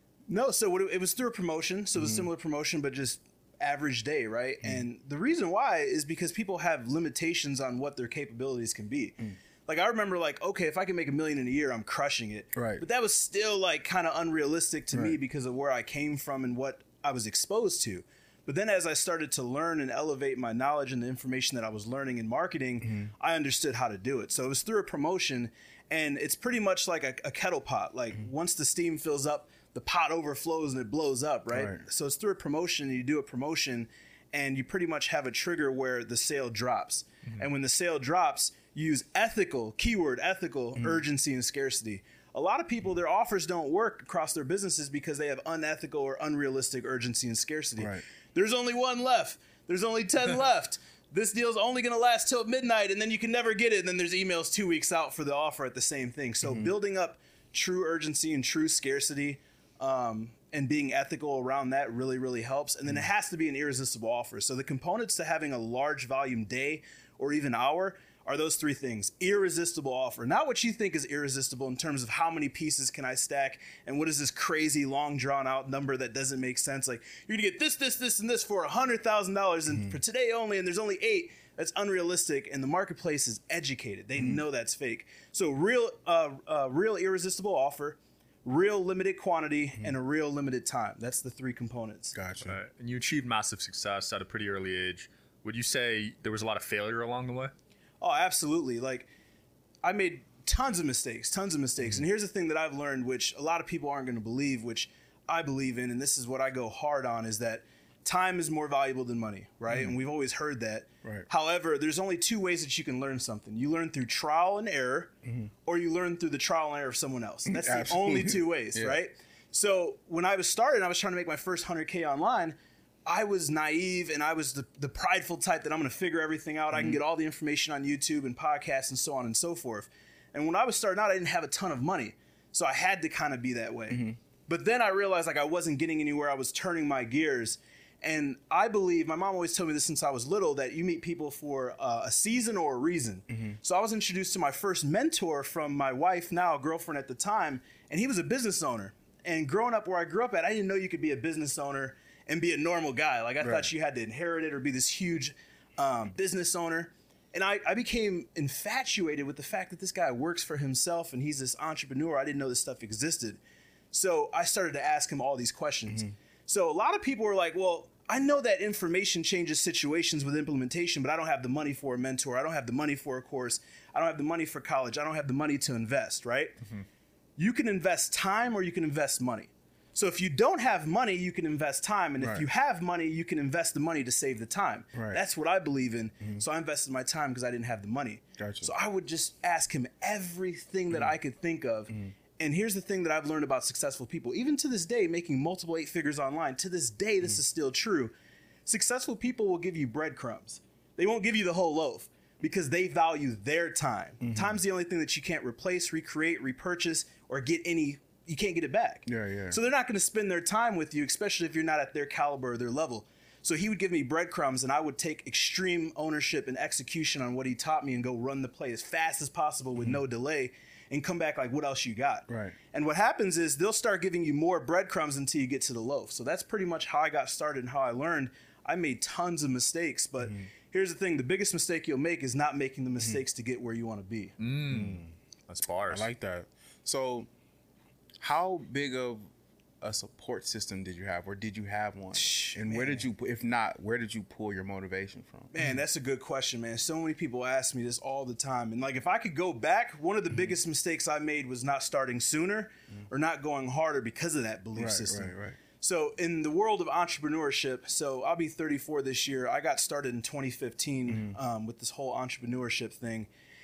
No, so what it, it was through a promotion. So it was mm-hmm. similar promotion, but just average day, right? Mm-hmm. And the reason why is because people have limitations on what their capabilities can be. Mm. Like I remember, like okay, if I can make a million in a year, I'm crushing it. Right. But that was still like kind of unrealistic to me because of where I came from and what I was exposed to. But then as I started to learn and elevate my knowledge and the information that I was learning in marketing, mm-hmm. I understood how to do it. So it was through a promotion and it's pretty much like a, a kettle pot. Like mm-hmm. once the steam fills up, the pot overflows and it blows up, right? Right. So it's through a promotion, you do a promotion and you pretty much have a trigger where the sale drops. Mm-hmm. And when the sale drops, use ethical, keyword ethical, hmm. urgency and scarcity. A lot of people, their offers don't work across their businesses because they have unethical or unrealistic urgency and scarcity. Right. There's only one left. There's only 10 left. This deal's only going to last till midnight and then you can never get it. And then there's emails two weeks out for the offer at the same thing. So hmm. building up true urgency and true scarcity um, and being ethical around that really, really helps. And then it hmm. has to be an irresistible offer. So the components to having a large volume day or even hour are those three things. Irresistible offer. Not what you think is irresistible in terms of how many pieces can i stack and what is this crazy long drawn out number that doesn't make sense. Like you're gonna get this this this and this for a hundred thousand dollars and for today only and there's only eight. That's unrealistic and the marketplace is educated. They know that's fake. So real uh, uh, real irresistible offer real limited quantity and a real limited time. That's the three components. Gotcha. Right. And you achieved massive success at a pretty early age. Would you say there was a lot of failure along the way? Oh, absolutely. Like I made tons of mistakes, tons of mistakes. And mm-hmm. here's the thing that I've learned which a lot of people aren't going to believe, which I believe in and this is what I go hard on is that time is more valuable than money, right? And mm-hmm. we've always heard that. Right. However, there's only two ways that you can learn something. You learn through trial and error mm-hmm. or you learn through the trial and error of someone else. That's the only two ways, Yeah. right? So, when I was starting, I was trying to make my first 100k online. I was naive and I was the, the prideful type that I'm going to figure everything out. I can mm-hmm. get all the information on YouTube and podcasts and so on and so forth. And when I was starting out, I didn't have a ton of money. So I had to kind of be that way. Mm-hmm. But then I realized like I wasn't getting anywhere. I was turning my gears. And I believe, my mom always told me this since I was little, that you meet people for uh, a season or a reason. Mm-hmm. So I was introduced to my first mentor from my wife, now girlfriend at the time, and he was a business owner. And growing up where I grew up at, I didn't know you could be a business owner and be a normal guy. Like I Right. thought you had to inherit it or be this huge um, business owner. And I, I became infatuated with the fact that this guy works for himself and he's this entrepreneur. I didn't know this stuff existed. So I started to ask him all these questions. So a lot of people were like, well, I know that information changes situations with implementation, but I don't have the money for a mentor. I don't have the money for a course. I don't have the money for college. I don't have the money to invest, right? You can invest time or you can invest money. So if you don't have money, you can invest time, and if you have money, you can invest the money to save the time. Right. That's what I believe in. So I invested my time because I didn't have the money. Gotcha. So I would just ask him everything that I could think of. Mm-hmm. And here's the thing that I've learned about successful people, even to this day, making multiple eight figures online. To this day, this Mm-hmm. is still true. Successful people will give you breadcrumbs. They won't give you the whole loaf because they value their time. Mm-hmm. Time's the only thing that you can't replace, recreate, repurchase, or get any. You can't get it back. Yeah, yeah. So they're not going to spend their time with you, especially if you're not at their caliber or their level. So he would give me breadcrumbs, and I would take extreme ownership and execution on what he taught me, and go run the play as fast as possible with no delay, and come back like, "What else you got?" Mm-hmm. Right. And what happens is they'll start giving you more breadcrumbs until you get to the loaf. So that's pretty much how I got started and how I learned. I made tons of mistakes, but Mm-hmm. here's the thing: the biggest mistake you'll make is not making the mistakes to get where you want to be. That's bars. I like that. So, how big of a support system did you have, or did you have one? Shh, And where man. did you, if not, where did you pull your motivation from? Man, that's a good question, man. So many people ask me this all the time. And like if I could go back, one of the mm-hmm. biggest mistakes I made was not starting sooner mm-hmm. or not going harder because of that belief Right, system. right, right. So in the world of entrepreneurship, so I'll be 34 this year. I got started in 2015 mm-hmm. um, with this whole entrepreneurship thing,